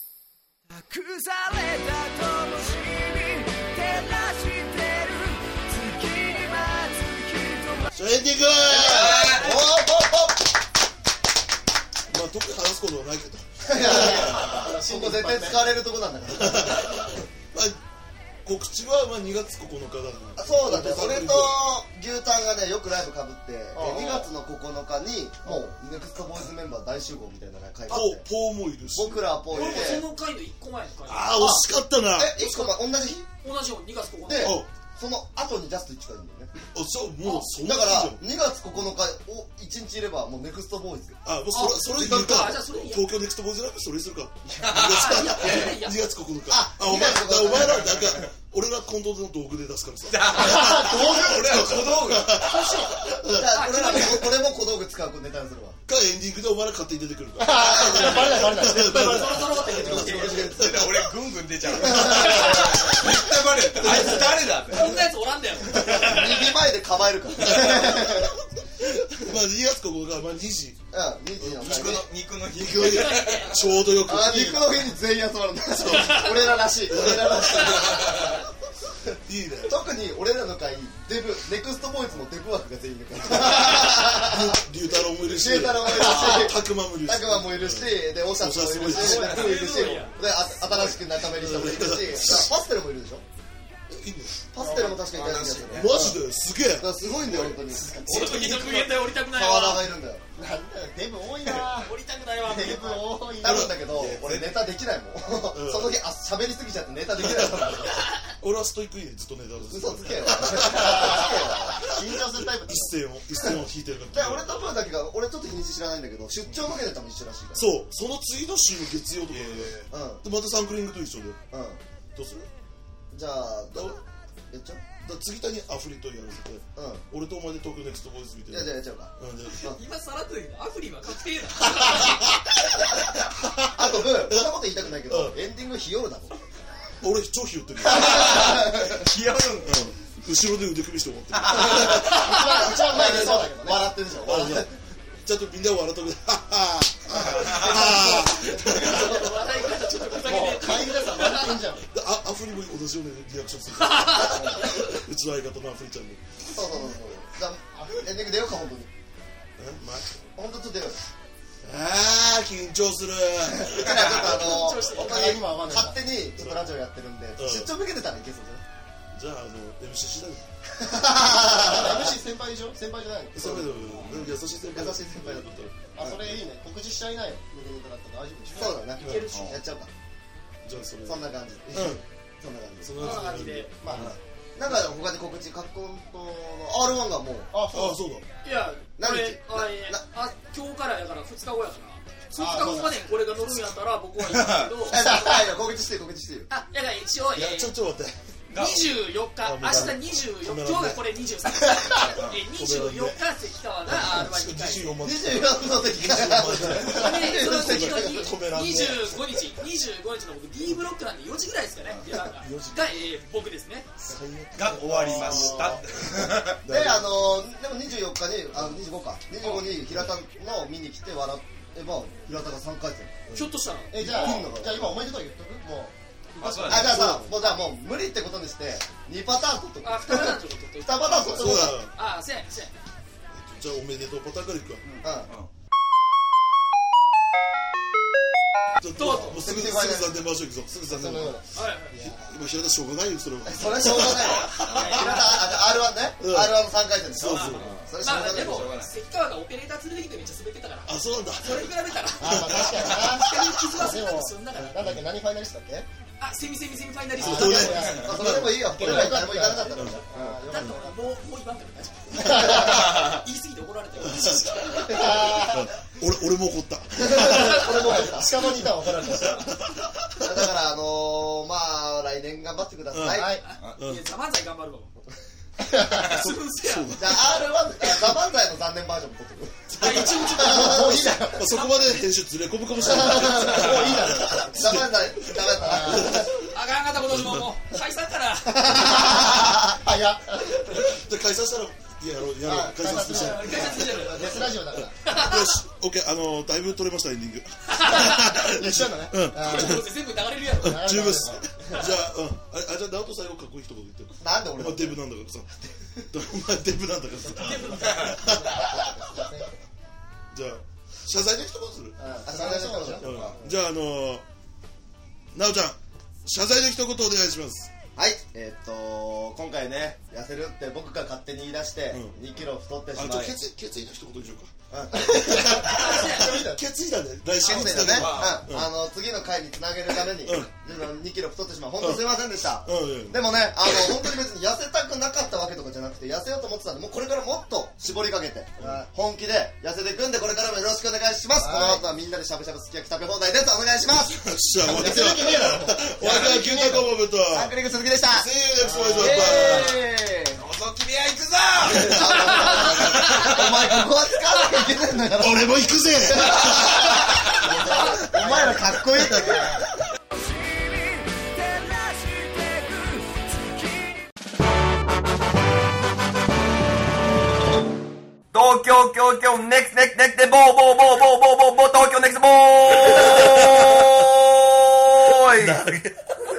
崩れた灯しに照らしてる月には月とじゃあエンディングまあ特に話すことはないけどここ絶対使われるとこなんだからまあ告知はまあ2月9日だからそうだねそれと牛タンがねよくライブかぶってで2月の9日にもうネクストボーイズメンバー大集合みたいなのが書いてあっポてーポーもいるし僕らはポー俺いてもその回の1個前の回ああ惜しかったなえいつか前同じ日同じよ2月9日でおその後にジャスト行ってたんだよねあそうもうそんなだ日じかゃらん2月9日を1日いればもうネクストボーイズあもうそれそれ言うあかじゃあそれいいや東京ネクストボーイズライブそれにするかいやいやい2や月9日ああお前ら2月9お前らなん日か俺らコントの道具で出すからさ俺ら小道具じゃあ俺らも俺も小道具使うネタにするわかエンディングでお前ら勝手に出てくるからバレな いバレない 俺ぐんぐん出ちゃう絶対バレるあいつ誰だってこんなやつおらんだよ右前で構える から。まあ、2月ここが、まあ、2時。うん、24回肉の、肉の日。ちょうどよく。あ、肉の日に全員集まるんだ。俺ららしい。 俺ららしい。いいね。特に俺らの会、デブ、ネクストボーイズのデブ枠が全員いるから。龍太郎もいるし。龍太郎もいるしたくまもいるし。タクマもいるし、で、オシャスもいるし、オシブーいるし、で、あ新しく仲間入りしたもいる し、パステルもいるでしょいいねパステルも確かに大好きだよね。マジですげえだ。からすごいんだよ、本当に。俺の肉限定降りたくない河原わがいるんだよ。なんだよ、デブ多いな降りたくないわデブ多いな多分だけど、俺ネタできないもん。その日、あ、喋りすぎちゃってネタできないもん。俺はストイックにずっとネタを出す嘘つけよ。緊張するタイプだ一線を、一線を引いてるかでら。俺とブーだけが、俺ちょっと日にち知らないんだけど、出張負けでたも一緒らしいかそう、その次の週の月曜とかで、ら。うん、でまたサンクリングと一緒で。うどうするん。じゃあ、だだどうやっちゃ次田にアフリとやらせて、ううん。俺とお前で東京ネクストボーイズみたいじなゃあ、じゃあやっちゃおうか。うんで今さらっと言うけどアフリは確定だあとブー、そんなこと言いたくないけど、うエンディング日夜だもん。俺超ひよ ってるよ 気合うんだ。後ろで腕組みして思ってる一番前でそうだけどね笑ってるでしょ。笑ってるちゃんとみんな笑っとくはっは 笑い方ちょっとふざけて会議ださん笑ってんじゃんであアフリも同じようなリアクションする うちの相方のアフリちゃんもそうそうそうそう。じゃあ、エンディング出ようか、本当に。えま本当ちょっと出ようよ。あー緊張するだからちょっとあの、本当今はまにだ勝手にちょっとラジオやってるんで、ん出張向けてたらいけそうじじゃゃないああの MC 次第で MC 先輩でしょ先輩じゃないのそれでもでも優しい先輩優しい先輩だったあそれいいね告知しちゃいないよ無限だったら大丈夫でしょそうだね。いけるしやっちゃおうか。じゃあそれそんな感じ。んそんな感じ。そこんのやなつ感じでまあなんか他で告知、カッコンとの R1 がもう、ああそうそうだいや何俺日あいやあ今日からやから2日後やから2日後までにこれが乗るんやったら僕はいいんだけどえ、だからいや告知してよ告知してよ。あやから一応いえやーちょちょっと待って24日、明日24日、今日がこれ23日、え24日、関川が R1 に帰る。 24万24の時から。で、その次の日、止めらんね25日、25日の僕、D ブロックなんで4時ぐらいですかね、出番が、がえー僕ですね。が終わりま した。で、あのー、でも24日に、あ、25か。25に平田の見に来て笑えば、平田が3回戦。ひょっとしたら、えじゃあいいのかなじゃあ今おめでとう言っとくもあ、そうあ、だじね。ゃあさ、もうじゃあもう無理ってことにして、2パターン取っとあ、二パターンちょっと取っ2とパターン取っとそうこだあ、せやせや。じゃあおめでとうパターンからいくわうか。うん。ちょっどうともぞうすぐすぐ3点回し行くぞすぐ3そ点の、回し今平田しょうがないよそれはそれはしょうがないよ。平田、あ、じゃあ R1 ね。R1 の3回戦でしょ。そうそうそれしょうがまないよあ、でも。、関川がオペレーター連れてきてめっちゃ滑ってたから、あそうなんだそれに比べたら、あまあ傷は少なく済んだから確かになでもなんだっけ何ファイナリスト だっけあ、セミセミセミファイナリスあト。そうねあそれでもいいよ。俺ら誰も行かなかったから。だあよかっらったたもう、もう言わんから大丈夫。言い過ぎて怒られたよ。あ俺俺も怒った俺もしかも2段怒られただから、あのー、まあ、来年頑張ってください。はいいや、ザ漫才頑張るわ。そうですや。じゃあ、R1、ザ・漫才の残念バージョンも撮ってくる。いや一応ちょっと、もういいだろまあそこまで編集ずれ込むかもしれないもういいだろザ・漫才、ダメだったな。あかんかった今年ももう、解散 から。あいやじゃあ解散したらやろうやろう解散スペシャル解散スペシャル。デスラジオだからよしオッケーあのだいぶ取れましたエンディング一緒だねどうせ全部流れるやろ。十分っすじゃあうんあれあじゃあ直人最後かっこいい一言言ってなんで俺お前デブなんだからさお 前デブなんだからさじゃあ謝罪の一言するああ、それでそうじゃん。うんじゃああのーなおちゃん謝罪の一言お願いしますはい、えーっと、今回ね、痩せるって僕が勝手に言い出して、う2キロ太ってしあじゃまあい。決意決意の一言にしようだか決意だね来週にそうつだよなげる、ねうんあの次の回につなげるために、うん自分2キロ太ってしまう、本当すいませんでした、うんうんでもね、あの本当に別に痩せたくなかったわけとかじゃなくて、痩せようと思ってたんで、もうこれからもっと絞りかけて、本気で痩せていくんで、これからもよろしくお願いします、この後はみんなでしゃぶしゃぶすき焼き食べ放題 です、お願いします。よっ しゃお相手はお相手は牛タンコモブとアンクリング鈴木でした。 See you next time. Bye. えー覗き部屋行くぞお前ここは使わなきゃいけないんだから俺も行くぜお前らかっこいいんだから星に照らしてく月ョキョキョキョネクネクネクでボーボーボーボーボーボ